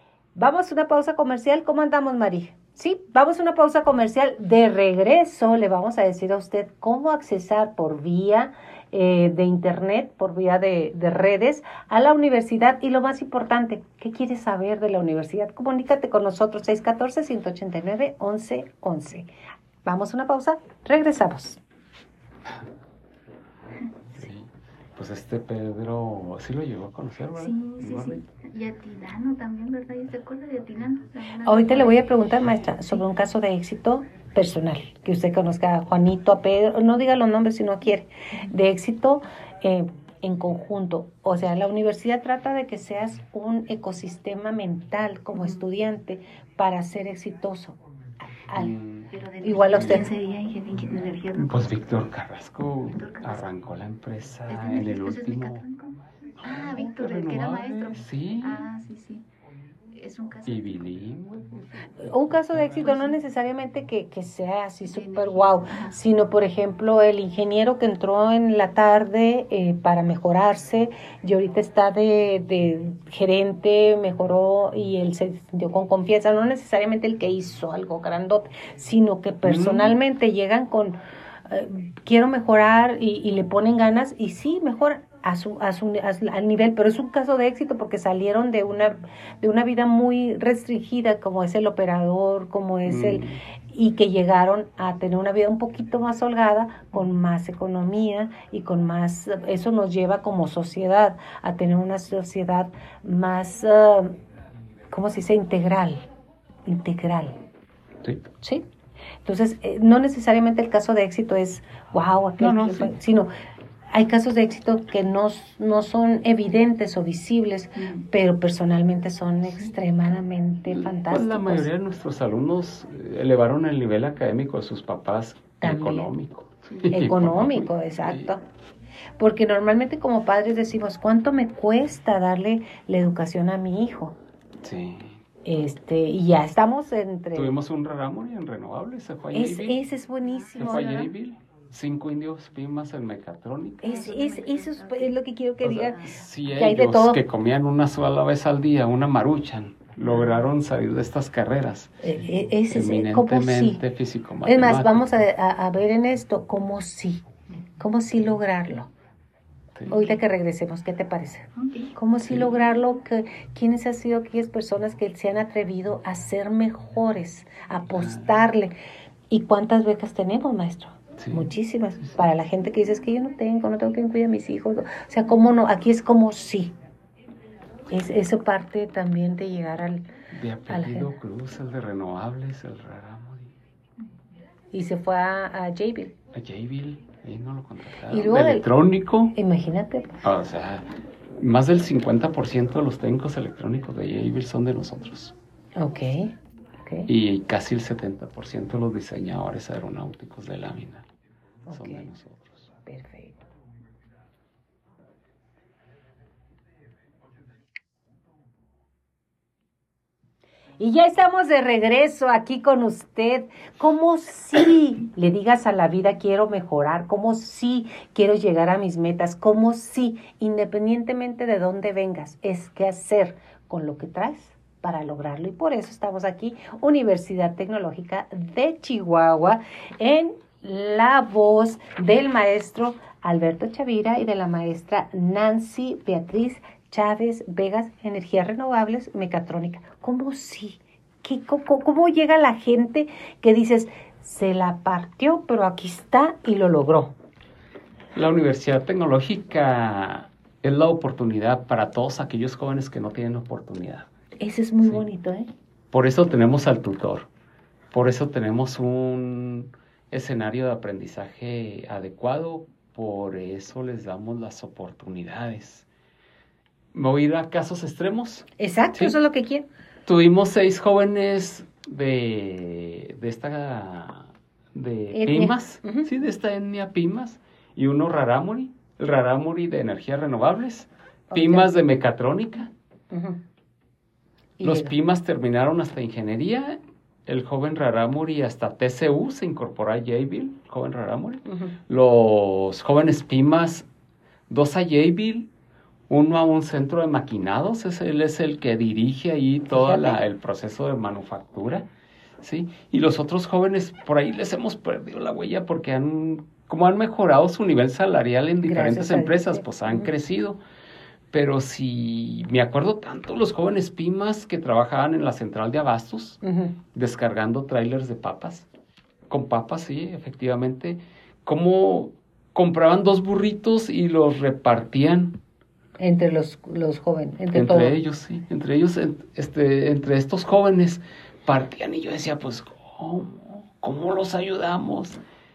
Vamos a una pausa comercial, ¿cómo andamos, María? Sí, vamos a una pausa comercial. De regreso le vamos a decir a usted cómo accesar por vía eh, de Internet, por vía de, de, redes, a la universidad. Y lo más importante, ¿qué quieres saber de la universidad? Comunícate con nosotros, 614-189-1111. Vamos a una pausa, regresamos. Pues este Pedro sí lo llegó a conocer, ¿verdad? Sí, sí, sí. Y a Tilano también, ¿verdad? ¿Y se acuerda de Atilano? Ahorita le voy a preguntar, maestra, sobre un caso de éxito personal, que usted conozca a Juanito, a Pedro, no diga los nombres si no quiere, de éxito eh, en conjunto. O sea, la universidad trata de que seas un ecosistema mental como estudiante para ser exitoso. Mm. Igual a usted. Pues Víctor Carrasco arrancó la empresa en el último. Ah, Víctor, el que era maestro. Sí. Ah, sí, sí es un caso. Un caso de éxito no necesariamente que, que sea así súper wow, sino por ejemplo el ingeniero que entró en la tarde eh, para mejorarse y ahorita está de, de gerente, mejoró y él se dio con confianza, no necesariamente el que hizo algo grandote, sino que personalmente llegan con eh, quiero mejorar y, y, le ponen ganas y sí, mejoran a su, a su, al nivel, pero es un caso de éxito porque salieron de una, de una vida muy restringida como es el operador, como es el, mm. y que llegaron a tener una vida un poquito más holgada, con más economía y con más, eso nos lleva como sociedad a tener una sociedad más, uh, ¿cómo se dice? Integral, integral. Sí. ¿Sí? Entonces, eh, no necesariamente el caso de éxito es, wow, sino hay casos de éxito que no, no son evidentes o visibles, mm. pero personalmente son extremadamente fantásticos. Pues la mayoría de nuestros alumnos elevaron el nivel académico de sus papás económico. Económico, exacto. Porque normalmente como padres decimos, ¿cuánto me cuesta darle la educación a mi hijo? Sí. Este, y ya estamos entre... Tuvimos un ramo en renovables, se fue Ese es buenísimo. Se fue cinco indios pimas en mecatrónica. Es, es, eso es, lo que quiero que digan. Si que ellos que comían una sola vez al día, una maruchan, lograron salir de estas carreras. Eh, eh, es, eminentemente físico Es más, vamos a, a, ver en esto cómo sí, cómo sí lograrlo. Ahorita que regresemos, ¿qué te parece? ¿Cómo sí, lograrlo? Que, ¿Quiénes han sido aquellas personas que se han atrevido a ser mejores, a apostarle? ¿Y cuántas becas tenemos, maestro? Muchísimas. Para la gente que dice es que yo no tengo, no tengo quien cuide a mis hijos. O sea, ¿cómo no? Aquí es como sí. Es, eso parte también de llegar al... De apellido Cruz, el de renovables, el Raramuri. Y se fue a, a Jayville. A Jayville, ahí no lo contrataron. Y luego electrónico. Imagínate. O sea, más del 50% de los técnicos electrónicos de Jayville son de nosotros. Ok. Y casi el 70% de los diseñadores aeronáuticos de lámina son de nosotros. Perfecto. Y ya estamos de regreso aquí con usted. ¿Cómo si le digas a la vida quiero mejorar? ¿Cómo si quiero llegar a mis metas? ¿Cómo si, independientemente de dónde vengas, es qué hacer con lo que traes? para lograrlo. Y por eso estamos aquí, Universidad Tecnológica de Chihuahua, en la voz del maestro Alberto Chavira y de la maestra Nancy Beatriz Chávez Vegas, Energías Renovables, Mecatrónica. ¿Cómo sí? ¿Qué, cómo, llega la gente que dices, se la partió, pero aquí está y lo logró? La Universidad Tecnológica es la oportunidad para todos aquellos jóvenes que no tienen oportunidad. Ese es muy bonito, ¿eh? Por eso tenemos al tutor, por eso tenemos un escenario de aprendizaje adecuado, por eso les damos las oportunidades. ¿Me voy a ir a casos extremos? Exacto, eso es lo que quiero. Tuvimos seis jóvenes de, de esta de Pimas, sí, de esta etnia Pimas, y uno Raramuri, Raramuri de energías renovables, Pimas de mecatrónica. Los Pimas terminaron hasta ingeniería. El joven Raramuri hasta TCU se incorporó a Jayville, joven Raramuri. Los jóvenes Pimas, dos a Jayville, uno a un centro de maquinados. Es, él es el que dirige ahí todo el proceso de manufactura. ¿sí? Y los otros jóvenes, por ahí les hemos perdido la huella porque han, como han mejorado su nivel salarial en diferentes empresas, pues han crecido pero si me acuerdo tanto los jóvenes Pimas que trabajaban en la central de abastos, descargando trailers de papas, con papas, sí, efectivamente, cómo compraban dos burritos y los repartían. Entre los, los jóvenes, entre, entre ellos, sí, entre ellos, este, entre estos jóvenes partían y yo decía, pues, ¿cómo? ¿Cómo los ayudamos?